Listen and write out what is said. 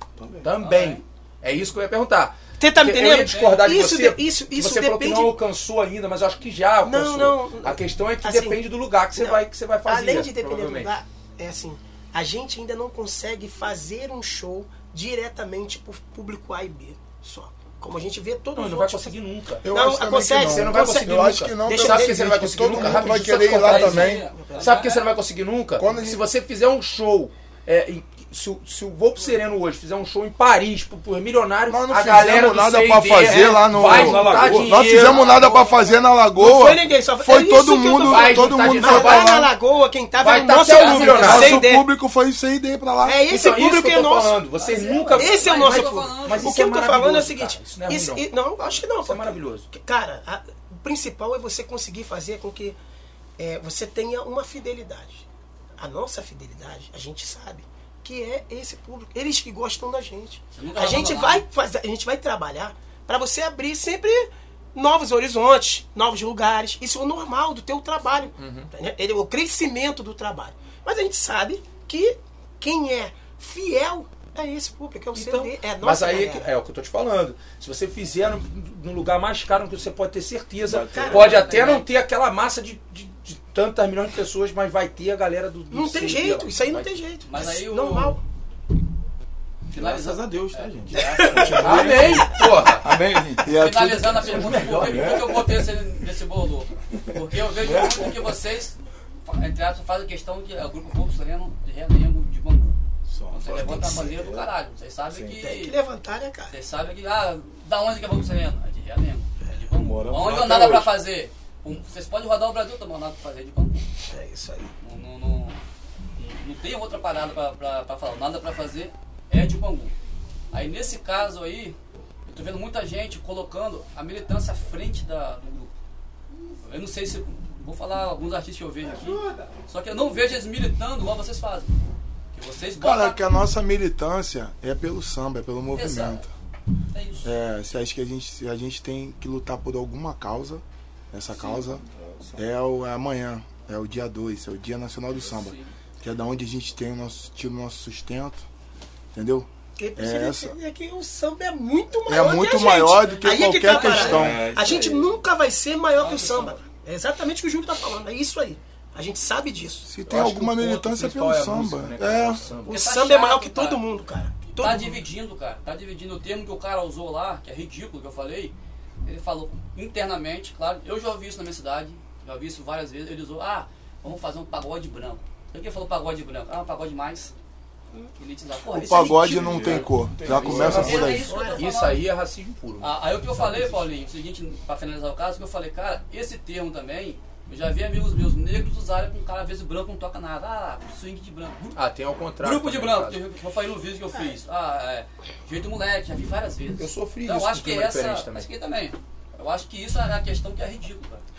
Também. Também. É isso que eu ia perguntar. Você tá me Eu entendendo? ia discordar de isso, você. de- isso, que isso você falou que depende. não alcançou ainda, mas eu acho que já alcançou. Não, não. A questão é que Assim, depende do lugar que você, não. vai, que você vai fazer. Além de depender do provavelmente. lugar, é assim, a gente ainda não consegue fazer um show diretamente pro público A e B só. Como a gente vê tipo, todos Não, os não vai outros- conseguir nunca. Eu Não, acho também consegue, que não. Você não vai consegue. conseguir Eu acho nunca. que não. Deixa- pela Sabe por que você não vai seguinte, tipo, conseguir Todo nunca? mundo Rápido, vai deixa eu só querer ir contar lá isso. também. Sabe é por que você não vai conseguir nunca? Quando a gente- Se você fizer um show. é, em- se, o- se o Volpo Sereno hoje fizer um show em Paris por, por milionário, Nós não a galera fizemos do nada C&D pra é, fazer lá no. é, Tá, vai na juntar Lagoa. dinheiro. Nós fizemos nada pra fazer na Lagoa. Não foi ninguém, só- foi é isso todo que eu tô mundo. falando. Todo Vai mundo juntar foi Mas pra dinheiro. lá na lá. Lagoa, quem tava Vai no tá nosso até o público, milionário. C e Nosso D. público foi o CID pra lá. É esse Então, isso público que que eu é tô nosso. falando. Você nunca. Esse é o Mas nosso isso- público. mas o isso que é eu tô falando é o maravilhoso, seguinte. cara. Isso não é isso- ruim, e- não, acho que não. Isso é porque- maravilhoso. que- Cara, a- o principal é você conseguir fazer com que é, você tenha uma fidelidade. A nossa fidelidade, a gente sabe que é esse público, eles que gostam da gente. Você nunca A vai gente abandonar. vai fazer, a gente vai trabalhar para você abrir sempre novos horizontes, novos lugares. Isso é o normal do teu trabalho, Uhum. né? Ele- o crescimento do trabalho. Mas a gente sabe que quem é fiel é esse público, é o Então, CD, é a nossa mas aí é, galera. que- é o que eu tô te falando. Se você fizer num, num lugar mais caro que você pode ter certeza, Vai ter. né? pode até É. não ter aquela massa de, de- de tantas milhões de pessoas, mas vai ter a galera do. do Não tem circo, jeito, ó. isso aí não Vai tem jeito. Mas aí o- Normal. Graças Finalizando, a Deus, tá, gente? ter. Amém, porra. Amém, gente? E é tudo- Finalizando a pergunta, por que, por que eu botei esse, nesse bolo louco? Porque eu vejo muito que vocês, entre aspas, fazem questão de. é, O grupo Povo Sereno de Realengo, de Bangu. Só Então, Você fala- levanta a tem bandeira que do ser. é. caralho. Vocês sabem Sim. Tem que que. levantar, né, cara? Vocês sabem que. Ah, da onde que é Bangu Sereno? É de Realengo. É de Bangu. Moramos lá Onde não até há nada pra hoje. fazer? Um- Vocês podem rodar o Brasil, tomar nada pra fazer é de Bangu. É isso aí. Não, não, não, não tem outra parada pra, pra, pra falar. Nada pra fazer é de Bangu. Aí nesse caso aí, eu tô vendo muita gente colocando a militância à frente da, do grupo. Eu não sei se. Vou falar alguns artistas que eu vejo aqui. Só que eu não vejo eles militando igual vocês fazem. Que vocês Cara, botam. que a nossa militância é pelo samba, é pelo movimento. É isso. É, você acha que a gente, a gente tem que lutar por alguma causa, essa causa, É o, é amanhã, é o dia 2, é o Dia Nacional do Samba. Que é da onde a gente tem o nosso, tira o nosso sustento, entendeu? Quem É precisa essa. entender que o samba é muito É maior que muito a gente. maior do que Aí é qualquer tá a parada. questão. É, isso a gente aí. nunca vai ser maior que o samba. É exatamente o que o Júlio tá falando. É isso aí. A gente sabe disso. Se tem acho que alguma o ponto militância é pelo principal é a samba. música, né, cara? é, O samba. O Porque tá samba é maior chato, que cara. todo mundo, cara. Todo Tá mundo. dividindo, cara. Tá dividindo o termo que o cara usou lá, que é ridículo que eu falei. Ele falou internamente, claro. Eu já ouvi isso na minha cidade, já ouvi isso várias vezes. Ele usou, ah, vamos fazer um pagode branco. Por que falou pagode branco? Ah, um pagode mais. elitizado. Porra, o isso é pagode ridículo. não tem cor. Já começa por É aí. isso que eu tô falando. Isso aí é racismo puro. Ah, aí o que eu falei, Paulinho, o seguinte, pra finalizar o caso, que eu falei, cara, esse termo também, eu já vi amigos meus negros usarem com cara, às vezes branco não toca nada. Ah, swing de branco. Ah, tem ao contrário. Grupo de também, branco, cara. que eu falei no vídeo que eu fiz. Ah, é. Jeito moleque, já vi várias vezes. Eu sofri então, isso eu acho com que clima essa. é diferente Também. também. Acho que é também. Eu acho que isso é a questão que é ridícula, cara.